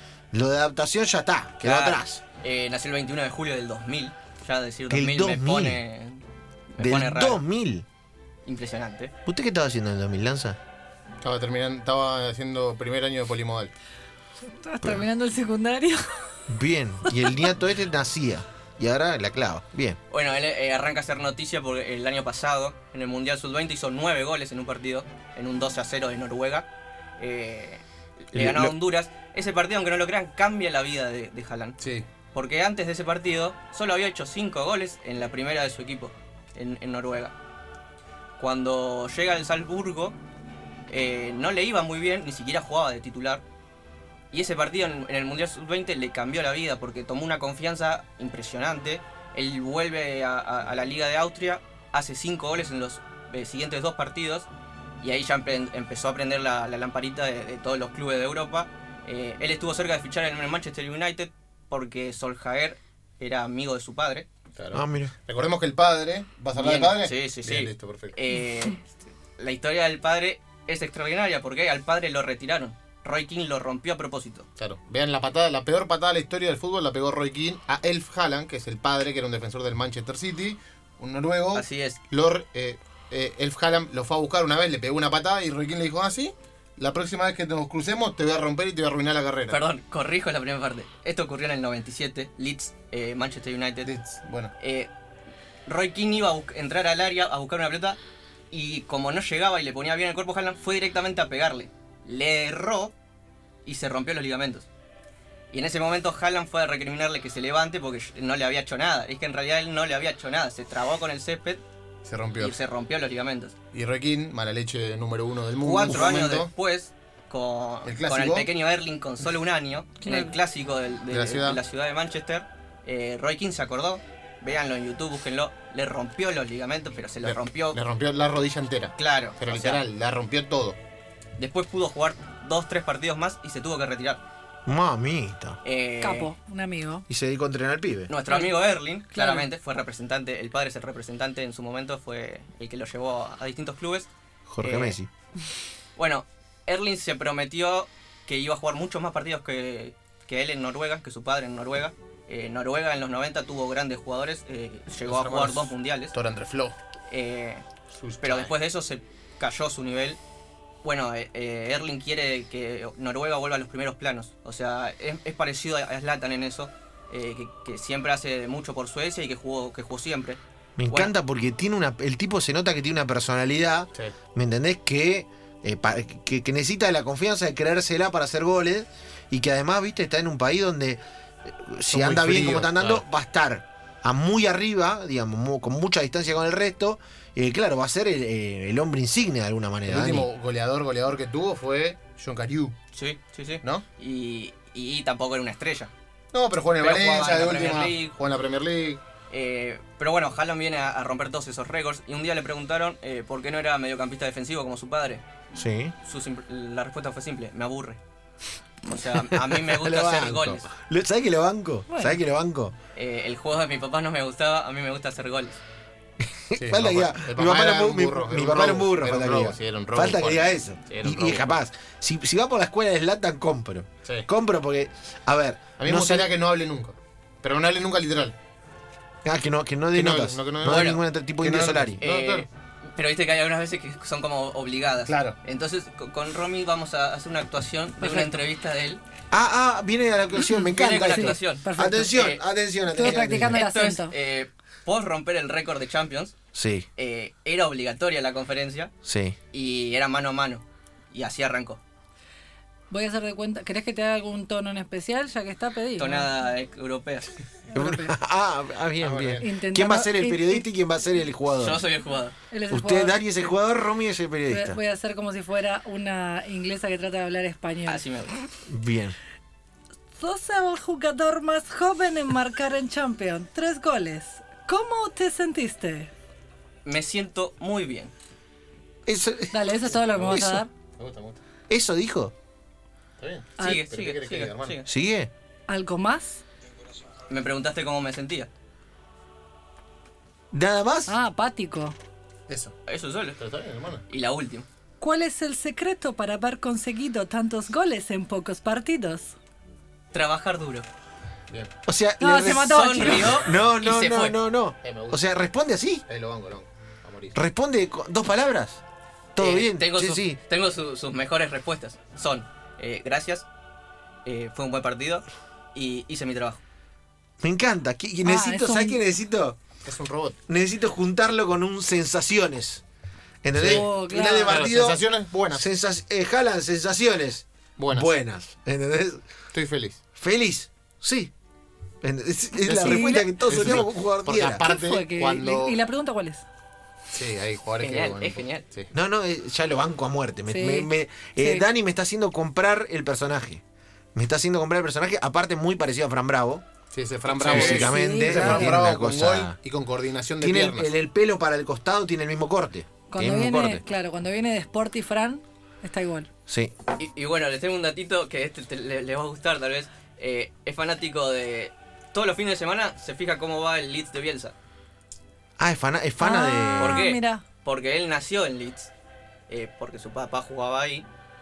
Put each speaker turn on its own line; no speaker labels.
lo de adaptación ya está, quedó
Claro.
atrás.
Eh, nació el 21 de julio del 2000. Ya decir
Del
2000,
2000.
me pone. Me pone
Del
raro.
2000.
Impresionante.
¿Usted qué estaba haciendo en el 2000, Lanza?
Estaba terminando, estaba haciendo primer año de polimodal.
Estabas terminando el secundario.
Bien. Y el nieto este nacía. Y ahora la clava. Bien.
Bueno, él eh, arranca a hacer noticia porque el año pasado, en el Mundial Sub-20, hizo 9 goles en un partido, en un 12 a 0 de Noruega. Eh, le
Y
ganó a
lo-
Honduras. Ese partido, aunque no lo crean, cambia la vida de, de Haaland.
Sí.
Porque antes de ese partido, solo había hecho 5 goles en la primera de su equipo, en, en Noruega. Cuando llega al Salzburgo, eh, no le iba muy bien, ni siquiera jugaba de titular. Y ese partido en, en el Mundial Sub-20 le cambió la vida porque tomó una confianza impresionante. Él vuelve a, a- a la Liga de Austria, hace 5 goles en los eh, siguientes dos partidos. Y ahí ya empe- empezó a prender la, la lamparita de, de todos los clubes de Europa. Eh, él estuvo cerca de fichar en el Manchester United porque Soljaer era amigo de su padre.
Claro.
Ah, mira.
Recordemos que el padre. ¿Vas a hablar
Bien,
del padre?
sí, sí,
Bien,
sí.
Listo, perfecto.
Eh, la historia del padre es extraordinaria porque al padre lo retiraron. Roy King lo rompió a propósito.
Claro. Vean la patada, la peor patada de la historia del fútbol la pegó Roy Keane a Elf Haaland, que es el padre, que era un defensor del Manchester City, un noruego.
Así es.
Lor- eh, eh, Elf Haaland lo fue a buscar una vez, le pegó una patada y Roy Keane le dijo así. la próxima vez que nos crucemos te voy a romper y te voy a arruinar la carrera.
Perdón, corrijo la primera parte. Esto ocurrió en el 97, Leeds, eh, Manchester United.
It's- Bueno,
Eh, Roy King iba a bus- entrar al área a buscar una pelota y como no llegaba y le ponía bien el cuerpo a Haaland, fue directamente a pegarle. Le erró y se rompió los ligamentos. Y en ese momento Haaland fue a recriminarle que se levante porque no le había hecho nada. Es que en realidad él no le había hecho nada. Se trabó con el césped
se rompió.
y se rompió los ligamentos.
Y Roy Keane, mala leche número uno del mundo. en su
Cuatro años
momento,
después, con con
¿El
el,
clásico?
pequeño Erling con solo un año, en el
Claro.
clásico del- de,
De la
de
ciudad.
la ciudad de Manchester, eh, Roy King se acordó, véanlo en YouTube, búsquenlo, le rompió los ligamentos, pero se los
le,
rompió.
le rompió la rodilla entera.
Claro,
Pero
o sea,
literal, la rompió todo.
después pudo jugar dos, tres partidos más y se tuvo que retirar.
Mamita.
Eh,
Capo, un amigo.
Y se dedicó a entrenar al pibe.
Nuestro amigo Erling, claramente, fue representante, el padre es el representante en su momento, fue el que lo llevó a- a distintos clubes.
Jorge
eh,
Messi.
Bueno, Erling se prometió que iba a jugar muchos más partidos que, que él en Noruega, que su padre en Noruega. Eh, Noruega en los 90 tuvo grandes jugadores, eh, llegó
Los
a jugar
hermanos
dos mundiales,
Thor Andre Flo.
eh,
Sus-
pero después de eso se cayó su nivel. Bueno, eh, eh, Erling quiere que Noruega vuelva a los primeros planos, o sea, es, es parecido a Zlatan en eso, eh, que, que siempre hace mucho por Suecia y que jugó, que jugó siempre.
Me
bueno.
encanta porque tiene una. El tipo se nota que tiene una personalidad.
Sí.
¿Me entendés? Que, eh, pa- que, que necesita de la confianza de creérsela para hacer goles. Y que además, viste, está en un país donde eh, si
Son
anda
muy
bien como está
fríos,
andando,
claro.
va a estar a muy arriba, digamos, mu- con mucha distancia con el resto. Eh, claro, va a ser el, eh, el hombre insignia de alguna
El
manera. Dani.
último goleador, goleador que tuvo fue John Cariu,
Sí, sí, sí.
¿no?
Y, y tampoco era una estrella.
No, pero jugó en el
Pero
Valencia, de
jugaba en la
última.
Premier League.
Jugó en la Premier League.
Eh, pero bueno, Haaland viene a, a romper todos esos récords y un día le preguntaron eh, por qué no era mediocampista defensivo como su padre.
Sí.
Su simp- la respuesta fue simple, me aburre. O sea, a mí me gusta
Lo
hacer
banco.
goles.
Lo- ¿Sabés que lo banco?
Bueno.
¿Sabés que lo banco?
Eh, el juego de mi papá no me gustaba, a mí me gusta hacer goles.
Sí,
Falta
el
que diga,
papá- el
mi papá
era
era un- mi-
era
mi papá era un
robo,
burro,
era
falta que
robo,
diga.
sí, era un robo,
Falta que
Juan.
diga eso.
Sí, era un
Y- y,
robo.
es capaz. Si, si va por la escuela de Slatan, compro.
Sí.
Compro porque, a ver.
A mí me
no sé-
gustaría que no hable nunca. Pero no hable nunca literal.
Ah, que no, que no dé
Que no,
notas.
no,
No,
que no dé
dé
notas.
ningún otro tipo de
Que no
indio
dé
Solari.
notas. No,
Eh,
claro.
Pero viste que hay algunas veces que son como obligadas.
Claro.
Entonces, co- con Romy vamos a hacer una actuación de una
Perfecto.
entrevista de él.
Ah, ah, viene a la actuación, me
Viene
encanta.
con la
esto.
actuación.
Perfecto.
Atención,
Eh,
atención,
estuve
atención.
practicando
atención.
la-
Esto es,
acento.
eh, post romper el récord de Champions,
Sí,
eh, era obligatoria la conferencia
sí.
y era mano a mano. Y así arrancó.
Voy a hacer de cuenta. ¿Querés que te haga algún tono en especial? Ya que está pedido.
Tonada europea.
Ah, ah, bien,
Ah,
bien.
Intentando-
¿Quién va a ser el
in-
periodista y quién va a ser el
Yo
jugador?
soy el jugador.
Él es el
Usted,
jugador.
Dari, es el jugador, Romy es el
Voy-
periodista.
Voy a hacer como si fuera una inglesa que trata de hablar español.
Así me gusta.
Bien.
Sos el jugador más joven en marcar en Champions. Tres goles. ¿Cómo te sentiste?
Me siento muy bien.
Eso,
Dale, eso es todo lo que me vas
Eso.
a dar.
Me gusta, me gusta.
eso dijo.
Está bien.
Ah,
Sigue,
pero ¿qué
sigue,
querés que diga,
sigue,
hermano?
sigue.
¿Sigue?
¿Algo más?
Me preguntaste cómo me sentía.
¿Nada más?
Ah, apático.
Eso.
Eso solo.
Pero está bien, hermano.
Y la última.
¿Cuál es el secreto para haber conseguido tantos goles en pocos partidos?
Trabajar duro.
Bien.
O sea,
No,
le
se
res-
mató. No,
Sonrió.
No,
y
no,
se
no,
fue.
no, no.
Eh, me gusta.
O sea, responde así.
Ahí lo banco, lo banco. A morir.
Responde con dos palabras. Todo
Eh,
bien.
Tengo,
sí,
sus-
sí.
tengo su- sus mejores respuestas. Son eh, gracias, eh, fue un buen partido y hice mi trabajo.
Me encanta. ¿Qué- qué
Ah,
necesito,
es un-
¿Sabes qué necesito?
Es un robot.
Necesito juntarlo con un sensaciones. ¿Entendés?
Sí. Oh,
Final
claro.
de
Bueno,
partido.
sensaciones buenas.
sensa- eh, jalan sensaciones
Buenas.
buenas. ¿Entendés?
Estoy feliz.
Feliz. Sí. Ent- Es, es la
Sí.
respuesta que todos
Eso sí.
soñamos con un jugador
Porque
diera.
aparte-
¿Qué fue que-
cuando-
¿Y la pregunta cuál es?
Sí, hay jugadores
Genial,
que.
es genial.
Sí.
No, no, eh, ya lo banco a muerte. Me-
Sí.
me- me- eh,
Sí.
Dani me está haciendo comprar el personaje. Me está haciendo comprar el personaje, aparte muy parecido a Fran Bravo.
Sí, ese Fran
Sí,
Bravo.
físicamente,
Ese
claro.
Fran
tiene una
Bravo con
cosa-
gol y con coordinación de
Tiene el,
piernas.
el- el pelo para el costado, tiene el mismo corte.
Cuando
tiene el mismo
viene,
corte.
claro, cuando viene de Sporty Fran, está igual.
Sí.
Y, y bueno, les tengo un datito que este te- le- les va a gustar tal vez. Eh, es fanático de... Todos los fines de semana se fija cómo va el Leeds de Bielsa.
Ah, es fana, es fana
Ah,
de.
¿Por qué?
mira.
Porque él nació en Leeds. eh, porque su papá jugaba ahí.